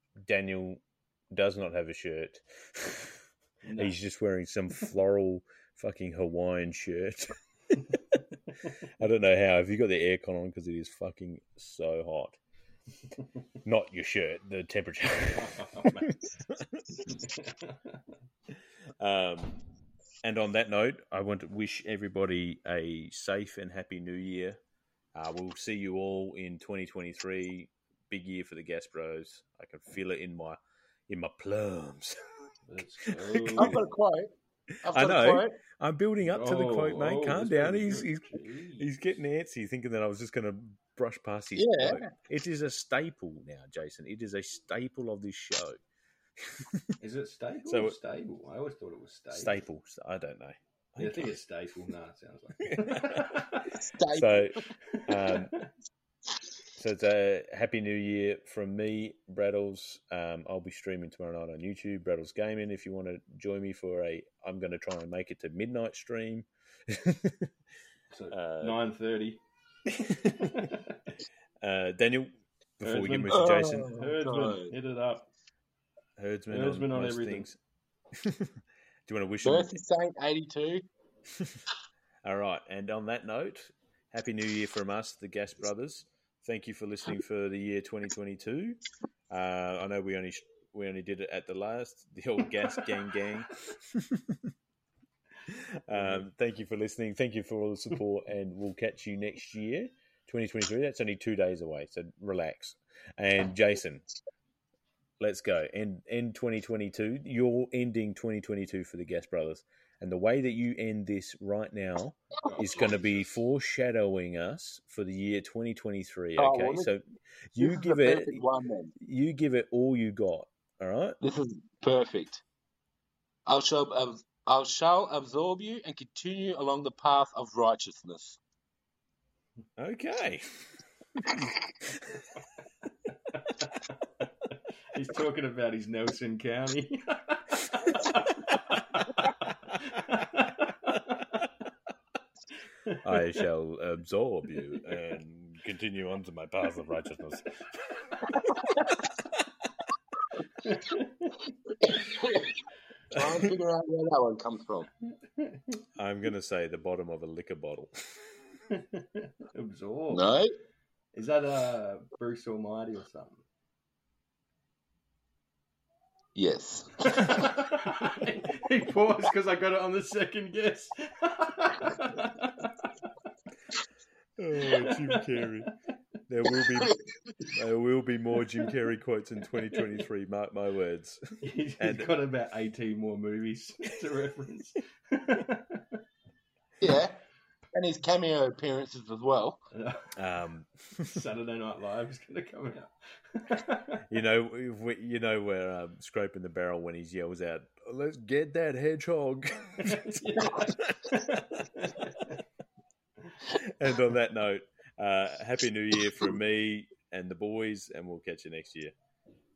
Daniel does not have a shirt. No. He's just wearing some floral fucking Hawaiian shirt. I don't know how. Have you got the aircon on? Because it is fucking so hot. Not your shirt, the temperature. um, and on that note, I want to wish everybody a safe and happy new year. Uh, we'll see you all in 2023. Big year for the Gas Bros. I can feel it in my in my plums. I've go. got a quote. I've I got know. I'm building up to the Oh, quote, mate. oh, Calm down. He's he's he's getting antsy, thinking that I was just going to brush past his Yeah. quote. It is a staple now, Jason. It is a staple of this show. Is it staple So or it- stable? I always thought it was stable. Staple. I don't know. Yeah, I think it's staple. No, it sounds like. Stay. So, um, so it's a happy new year from me, Braddles. Um, I'll be streaming tomorrow night on YouTube, Braddles Gaming. If you want to join me for a, I'm going to try and make it to midnight stream. so Uh, nine thirty. uh, Daniel, before we get Herdsman. Mr. Jason, Oh, Herdsman, hit it up. herdsman, Herdsman and on everything. things. Do you want to wish them? Birthday Saint 82. All right, and on that note, happy New Year from us, the Gas Brothers. Thank you for listening for the year 2022. Uh, I know we only we only did it at the last, the old Gas Gang Gang. um, thank you for listening. Thank you for all the support, and we'll catch you next year, 2023. That's only two days away, so relax. And Jason, let's go. End end 2022. You're ending 2022 for the Gas Brothers, and the way that you end this right now is going to be foreshadowing us for the year 2023. Oh, Okay, well, this- so you This give it one you give it all you got. All right. This is perfect. I shall, I shall absorb you and continue along the path of righteousness. Okay. He's talking about his Nelson County. I shall absorb you and continue on to my path of righteousness. Try and figure out where that one comes from. I'm going to say the bottom of a liquor bottle. Absorb. No? Is that a Bruce Almighty or something? Yes. he paused because I got it on the second guess. Oh, Jim Carrey. There will be there will be more Jim Carrey quotes in 2023. Mark my words. He's And- got about 18 more movies to reference. Yeah. And his cameo appearances as well. Um, Saturday Night Live is going to come out. you know, we, you know, we're um, scraping the barrel when he yells out, "Let's get that hedgehog." and on that note, uh, happy New Year from me and the boys, and we'll catch you next year.